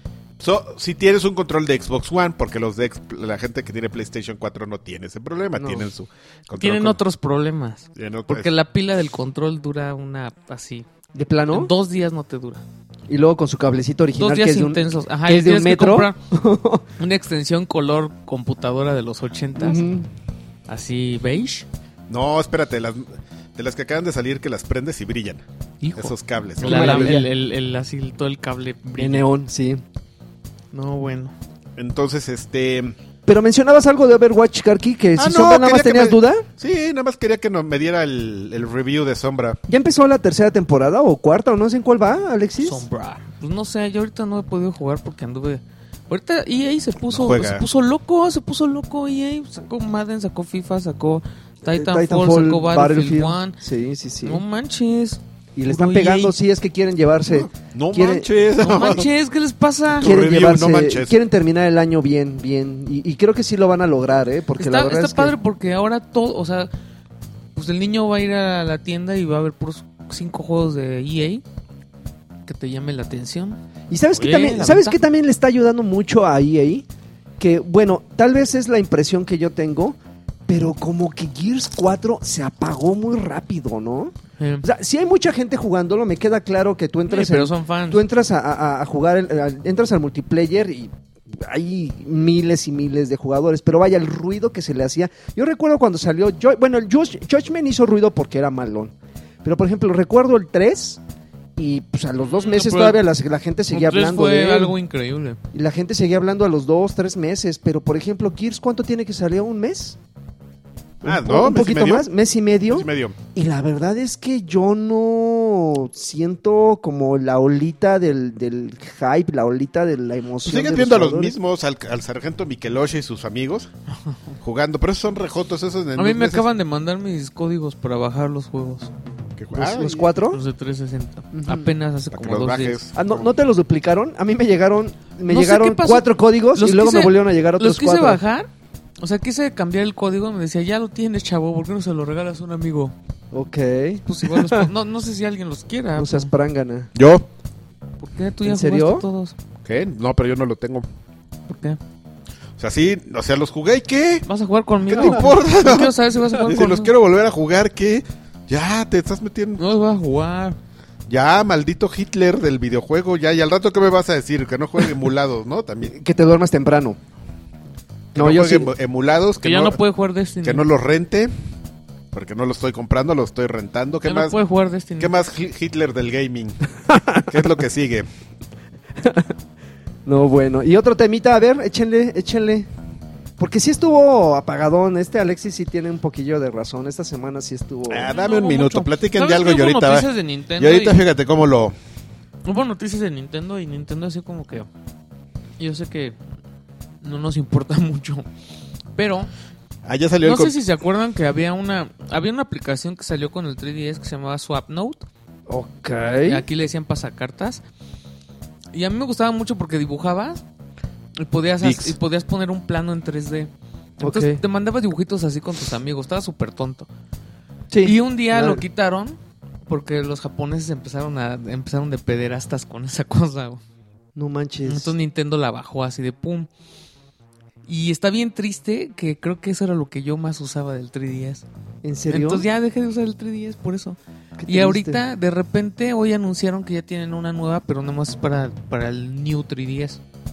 So, si tienes un control de Xbox One, porque los de ex- la gente que tiene PlayStation 4 no tiene ese problema, No. tienen su control. Tienen con- otros problemas. tienen otro- Porque la pila del control dura una así. De plano. Dos días no te dura. Y luego con su cablecito original. Dos Que días es de un- intensos. Ajá, que y es de un tienes que metro. comprar una extensión color computadora de los 80 Ujú. Así beige. No, espérate, las, de las que acaban de salir que las prendes y brillan. Hijo. Esos cables. La- la- maravilla. el, el- el- así el- todo el cable De brilla. neón, sí. No, bueno. Entonces, este... Pero mencionabas algo de Overwatch, Karki, que Ah, si no, Sombra nada quería más que tenías me- duda. Sí, nada más quería que nos, me diera el, el review de Sombra. ¿Ya empezó la tercera temporada o cuarta o no sé en cuál va, Alexis? Sombra. Pues no sé, yo ahorita no he podido jugar porque anduve. Ahorita EA se puso, No juega. se puso loco, se puso loco EA. Sacó Madden, sacó FIFA, sacó Titanfall, sacó Battlefield, One. Sí, sí, sí. No manches. y le están puro pegando, EA. sí, es que quieren llevarse. No Quiere- manches. No manches, ¿qué les pasa? Tu Quieren review, llevarse, no manches. quieren terminar el año bien, bien. Y, y creo que sí lo van a lograr, ¿eh? Porque está la verdad está es que- padre porque ahora todo, o sea, pues el niño va a ir a la tienda y va a ver puros cinco juegos de EA que te llame la atención. Y sabes que Oye, también, la ¿sabes ventaja. qué también le está ayudando mucho a EA? Que bueno, tal vez es la impresión que yo tengo, pero como que Gears 4 se apagó muy rápido, ¿no? Eh, O sea, si hay mucha gente jugándolo, me queda claro que tú entras, eh, pero en- son fans. tú entras a, a- a jugar, el- al- entras al multiplayer y hay miles y miles de jugadores, pero vaya el ruido que se le hacía. Yo recuerdo cuando salió, Ju- bueno, el Judge- Judgment hizo ruido porque era malón, pero por ejemplo, recuerdo el 3 y pues a los dos No, meses pero- todavía las- la gente seguía Entonces hablando Pues, fue de él. algo increíble. Y la gente seguía hablando a los dos, tres meses, pero por ejemplo, Gears, ¿cuánto tiene que salir? ¿Un mes? Ah, no, pues un, un mes y poquito medio. más, mes y medio. Mes y medio. Y la verdad es que yo no siento como la olita del, del hype, la olita de la emoción. Pues sigues de viendo a los jugadores. mismos, al, al sargento Miqueloche y sus amigos jugando, pero esos son rejotos, esos de A mí me acaban de mandar mis códigos para bajar los juegos. ¿Los, los cuatro? Los de 360. Ujú. Apenas hace Para que los como dos bajes. días. Ah, no, ¿no te los duplicaron? A mí me llegaron, me No sé llegaron qué pasó. cuatro códigos Los y luego me quise- volvieron a llegar Los otros quise cuatro. bajar. O sea, quise cambiar el código. Me decía, ya lo tienes, chavo. ¿Por qué no se lo regalas a un amigo? Ok, Pues igual los- no, no sé si alguien los quiera. no seas prángana. ¿Yo? ¿Por qué tú ya ¿En serio? jugaste todos? ¿Qué? No, pero yo no lo tengo. O ¿Por qué? sea, sí, o sea, los jugué y qué. ¿Vas a jugar conmigo? ¿Qué te importa? No quiero saber si vas a jugar Y si los conmigo. quiero volver a jugar, ¿qué? Ya, te estás metiendo. No los voy a jugar. Ya, maldito Hitler del videojuego, ya. Y al rato, ¿qué me vas a decir? Que no juegue emulados, ¿no? También. Que te duermas temprano. Que No, no, yo juegue sí. emu- emulados, Que que, ya no, no puede jugar Destiny. que no los rente. Porque no lo estoy comprando, lo estoy rentando. ¿Qué Ya no más? puede jugar Destiny. ¿Qué más Hi- Hitler del gaming? ¿Qué es lo que sigue? No, bueno. Y otro temita, a ver, échenle, échenle. Porque sí estuvo apagadón. Este Alexis sí tiene un poquillo de razón. Esta semana sí estuvo. Ah, No dame un hubo minuto, mucho. platiquen de ¿Sabes algo qué? y Hubo ahorita va. noticias de Y Nintendo ahorita fíjate cómo lo... Hubo noticias de Nintendo y Nintendo así como que... Yo sé que no nos importa mucho, pero Ah, ya salió no el... con- sé si se acuerdan que había una había una aplicación que salió con el 3DS que se llamaba SwapNote. Ok. y Aquí le decían pasacartas. Y a mí me gustaba mucho porque dibujabas y podías, Dicks. y podías poner un plano en 3D. Entonces Ok. te mandabas dibujitos así con tus amigos, estaba súper tonto. Sí. Y un día Claro. lo quitaron porque los japoneses empezaron a empezaron de pederastas con esa cosa. güey. No manches. Entonces Nintendo la bajó así de pum. Y está bien triste que creo que eso era lo que yo más usaba del 3DS. ¿En serio? Entonces ya dejé de usar el 3DS por eso. Qué Y triste. ahorita de repente hoy anunciaron que ya tienen una nueva, pero nada más para para el New 3DS,